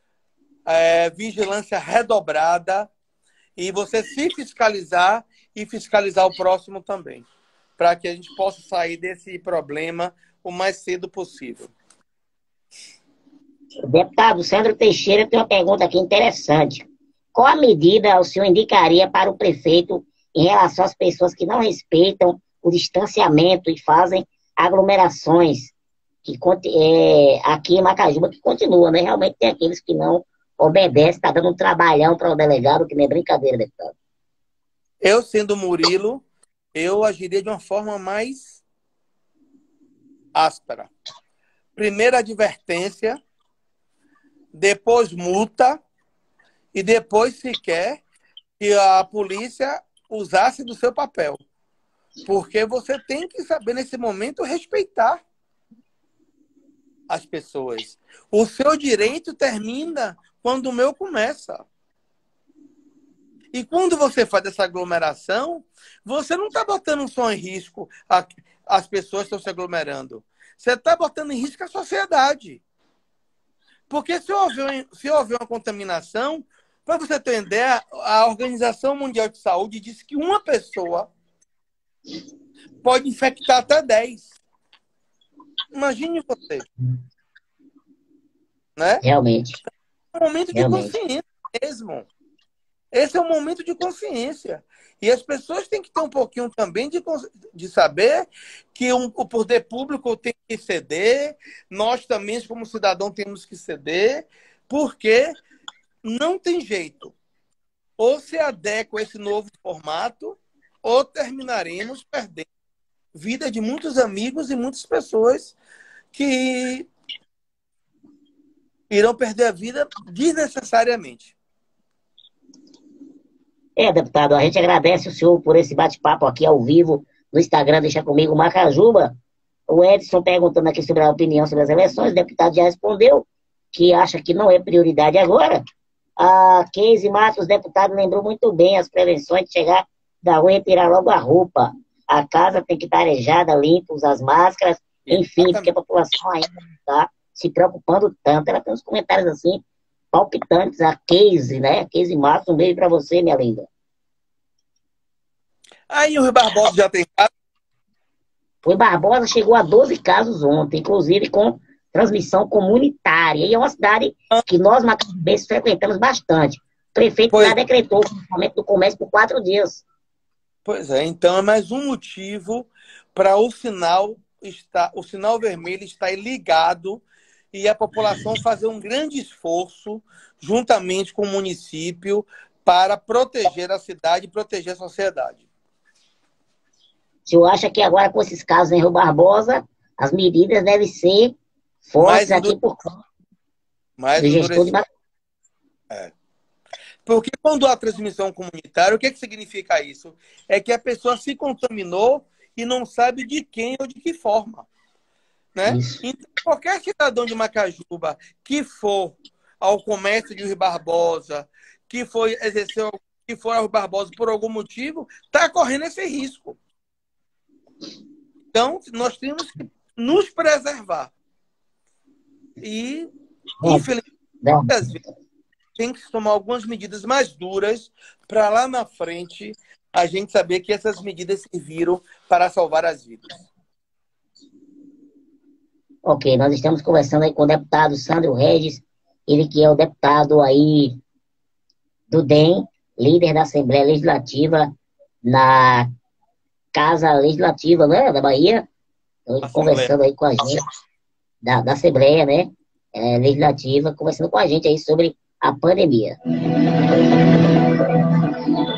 É, vigilância redobrada e você se fiscalizar e fiscalizar o próximo também para que a gente possa sair desse problema o mais cedo possível. Deputado Sandro Teixeira tem uma pergunta aqui interessante. Qual a medida o senhor indicaria para o prefeito em relação às pessoas que não respeitam o distanciamento e fazem aglomerações que é, aqui em Macajuba que continua, né? Realmente tem aqueles que não obedecem, está dando um trabalhão para o delegado, que nem é brincadeira, deputado. Eu, sendo Murilo, eu agiria de uma forma mais áspera. Primeira advertência, depois multa e depois sequer que a polícia usasse do seu papel. Porque você tem que saber, nesse momento, respeitar as pessoas. O seu direito termina quando o meu começa. E quando você faz essa aglomeração, você não está botando só em risco a, as pessoas que estão se aglomerando. Você está botando em risco a sociedade. Porque se houver, se houver uma contaminação, para você ter ideia, a Organização Mundial de Saúde diz que uma pessoa pode infectar até 10. Imagine você. Né? Realmente. É um momento de Realmente. consciência mesmo. Esse é um momento de consciência. E as pessoas têm que ter um pouquinho também de, de saber que um, o poder público tem que ceder, nós também, como cidadão, temos que ceder, porque não tem jeito. Ou se adequa a esse novo formato, ou terminaremos perdendo vida de muitos amigos e muitas pessoas que irão perder a vida desnecessariamente. É, deputado, a gente agradece o senhor por esse bate-papo aqui ao vivo no Instagram, deixa comigo, Macajuba. O Edson perguntando aqui sobre a opinião sobre as eleições, o deputado já respondeu que acha que não é prioridade agora. A Casey Matos, deputado, lembrou muito bem as prevenções de chegar da rua e tirar logo a roupa. A casa tem que estar arejada, limpa, usar as máscaras, enfim, porque a população ainda não está se preocupando tanto. Ela tem uns comentários assim, palpitantes. A Casey, né? A Matos, um beijo para você, minha linda. Aí o Rui Barbosa já tem caso? O Rui Barbosa chegou a 12 casos ontem, inclusive com transmissão comunitária. E é uma cidade que nós, macabenses, frequentamos bastante. O prefeito pois... já decretou o fechamento do comércio por quatro dias. Pois é, então é mais um motivo para o sinal estar, o sinal vermelho estar ligado e a população fazer um grande esforço, juntamente com o município, para proteger a cidade e proteger a sociedade. O senhor acha que agora, com esses casos em Rio Barbosa, as medidas devem ser fortes aqui do... por conta mais do. É. Porque quando há transmissão comunitária, o que, que significa isso? É que a pessoa se contaminou e não sabe de quem ou de que forma. Né? Então, qualquer cidadão de Macajuba que for ao comércio de Rio Barbosa, que foi exercer, que for ao Rio Barbosa por algum motivo, está correndo esse risco. Então, nós temos que nos preservar. E, infelizmente, às vezes, tem que tomar algumas medidas mais duras para lá na frente a gente saber que essas medidas serviram para salvar as vidas. Ok, nós estamos conversando aí com o deputado Sandro Regis, ele que é o deputado aí do DEM, líder da Assembleia Legislativa na Casa Legislativa né, da Bahia. Então, conversando aí com a gente da, da Assembleia né, é, Legislativa, conversando com a gente aí sobre a pandemia.